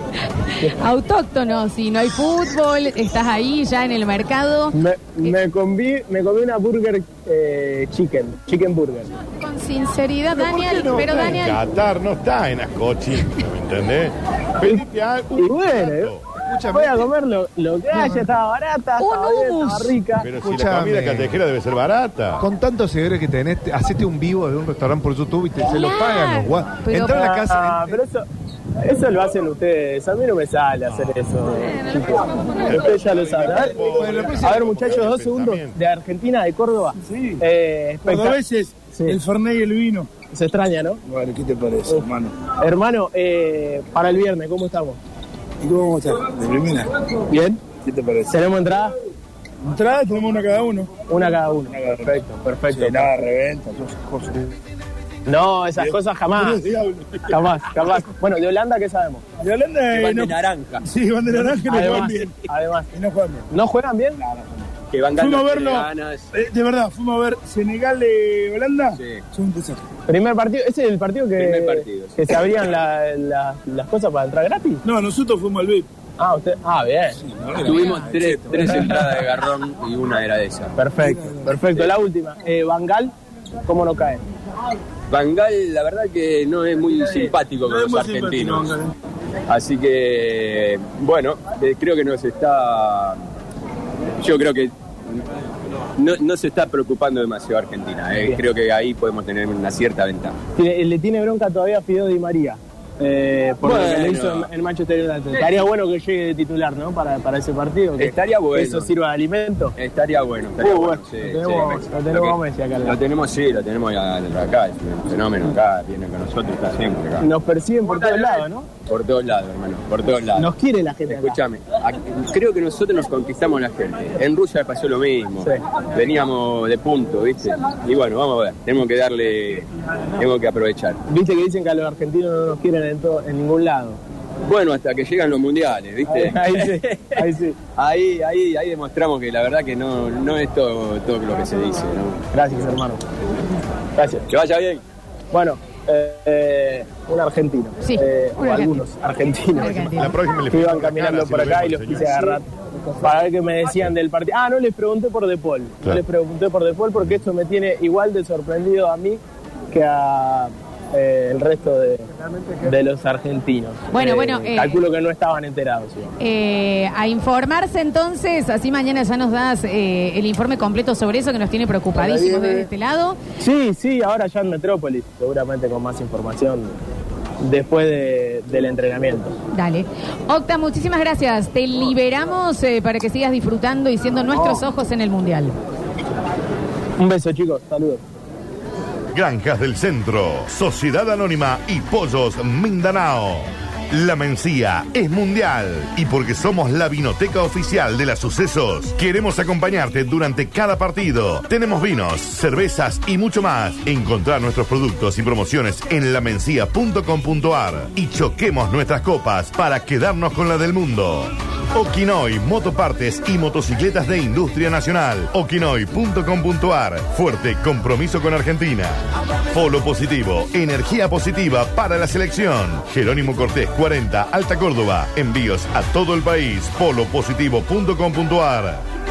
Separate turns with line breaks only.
autóctono. Si no hay fútbol, estás ahí ya en el mercado.
Me, me, comí, me comí una burger eh, chicken, chicken burger.
Con sinceridad, Daniel,
No
pero
está
Daniel...
En Qatar no está en Ascochi, ¿me entendés? Pedite algo.
Y bueno, ¿eh?
Escúchame.
voy a comer lo, lo que haya, estaba barata,
Un
estaba, bien,
hummus.
estaba rica.
Pero si la
Escúchame.
comida callejera debe ser barata.
Con tantos seguidores que tenés, te- hacete un vivo de un restaurante por YouTube y te, se lo
Claro.
pagan los guas.
Pero-
Entra a la
Ah,
casa. ¿eh? en-
pero eso, Eso lo hacen ustedes, a mí no me sale hacer
Ah.
eso. chicos. Ustedes ya lo saben. A ver,
Bueno,
a ver, muchachos, dos segundos. De Argentina, de Córdoba. Eh, espectac-
Cuando a veces
Sí.
el Fernet y el vino.
Se extraña, ¿no?
Bueno, ¿qué te parece, hermano?
Hermano, eh, para el viernes, ¿cómo estamos?
¿Y cómo vamos a estar? ¿De primera?
¿Bien?
¿Qué te parece?
¿Tenemos entrada?
Entrada, tenemos una cada uno.
Una cada uno.
Perfecto, perfecto. nada, reventa, todas esas cosas.
No, esas cosas
Ah.
jamás. Jamás, jamás. Bueno, de Holanda, ¿qué sabemos?
De Holanda eh,
Van
no.
de naranja.
Sí, van de naranja y no juegan
Además,
bien.
además.
Y no juegan bien.
¿No juegan bien?
Que
Fuimos a
van ganando
verlo.
tres ganas.
Eh, de verdad, fuimos a ver Senegal-Holanda.
Sí.
Este,
Es un desastre.
Primer partido, ese es el partido que,
Primer partido, sí.
que se abrían la- la- las cosas para entrar gratis.
No, nosotros fuimos al VIP.
Ah, usted, ah, bien.
Tuvimos tres, tres entradas de garrón y una era de esa.
Perfecto, perfecto. La última, eh, Bangal, ¿cómo no cae?
Bangal, la verdad que no es muy simpático con
No es
los
muy
argentinos.
simpático,
Así que, bueno, eh, creo que nos está. Yo creo que. No, no se está preocupando demasiado Argentina. eh.
Bien.
Creo que ahí podemos tener una cierta ventaja.
Tiene- le tiene bronca todavía a Fideo Di María. eh, por lo que
Bueno.
le hizo en, en Manchester United. Estaría bueno que llegue de titular, ¿no? Para, para ese partido. que
Estaría bueno.
Eso sirva de alimento.
Estaría bueno. Estaría
Uh, bueno,
bueno. sí,
lo
sí,
tenemos-
Messi.
lo tenemos
que-
a Messi acá al lado.
Lo tenemos, sí, lo tenemos acá, acá, es un fenómeno acá, viene con nosotros, está siempre acá.
Nos persiguen por todos lados, ¿no?
Por todos lados, hermano, por todos lados.
Nos quiere la gente. acá.
Escúchame, a- creo que nosotros nos conquistamos la gente. En Rusia pasó lo mismo.
Sí.
Veníamos de punto, ¿viste? Y bueno, vamos a ver. Tenemos que darle, tenemos que aprovechar.
Viste que dicen que a los argentinos no nos quieren en, todo- en ningún lado.
Bueno, hasta que llegan los mundiales, ¿viste?
Ahí sí, ahí sí.
Ahí, ahí, ahí demostramos que la verdad que no, no es todo, todo lo que se dice. ¿no?
Gracias, hermano. Gracias.
Que vaya bien.
Bueno, eh, eh, un argentino.
Sí,
Eh,
un
o
argentino.
algunos argentinos.
Argentino.
La próxima le
que iban
pinto la
caminando
cara,
por
si lo
acá y
vemos,
los quise
señor.
agarrar para ver qué me decían del partido. Ah, no les pregunté por De Paul. No
Claro.
les pregunté por De Paul porque esto me tiene igual de sorprendido a mí que a eh, el resto de, de los argentinos.
Bueno,
Eh,
bueno, eh,
calculo que no estaban enterados. igual.
Eh, a informarse entonces, así mañana ya nos das eh, el informe completo sobre eso que nos tiene preocupadísimos desde este lado.
Sí, sí, ahora ya en Metrópolis, seguramente con más información después de- del entrenamiento.
Dale. Octa, muchísimas gracias. Te liberamos eh, para que sigas disfrutando y siendo nuestros ojos en el Mundial.
Un beso, chicos. Saludos.
Granjas del Centro, Sociedad Anónima y Pollos Mindanao. La Mencía es mundial y porque somos la vinoteca oficial de las sucesos, queremos acompañarte durante cada partido. Tenemos vinos, cervezas y mucho más. Encontrá nuestros productos y promociones en lamencia.com.ar y choquemos nuestras copas para quedarnos con la del mundo. Okinoy, motopartes y motocicletas de industria nacional. Okinoy.com.ar, fuerte compromiso con Argentina. Polo positivo, energía positiva para la selección. Jerónimo Cortés 40, Alta Córdoba. Envíos a todo el país. Polopositivo.com.ar.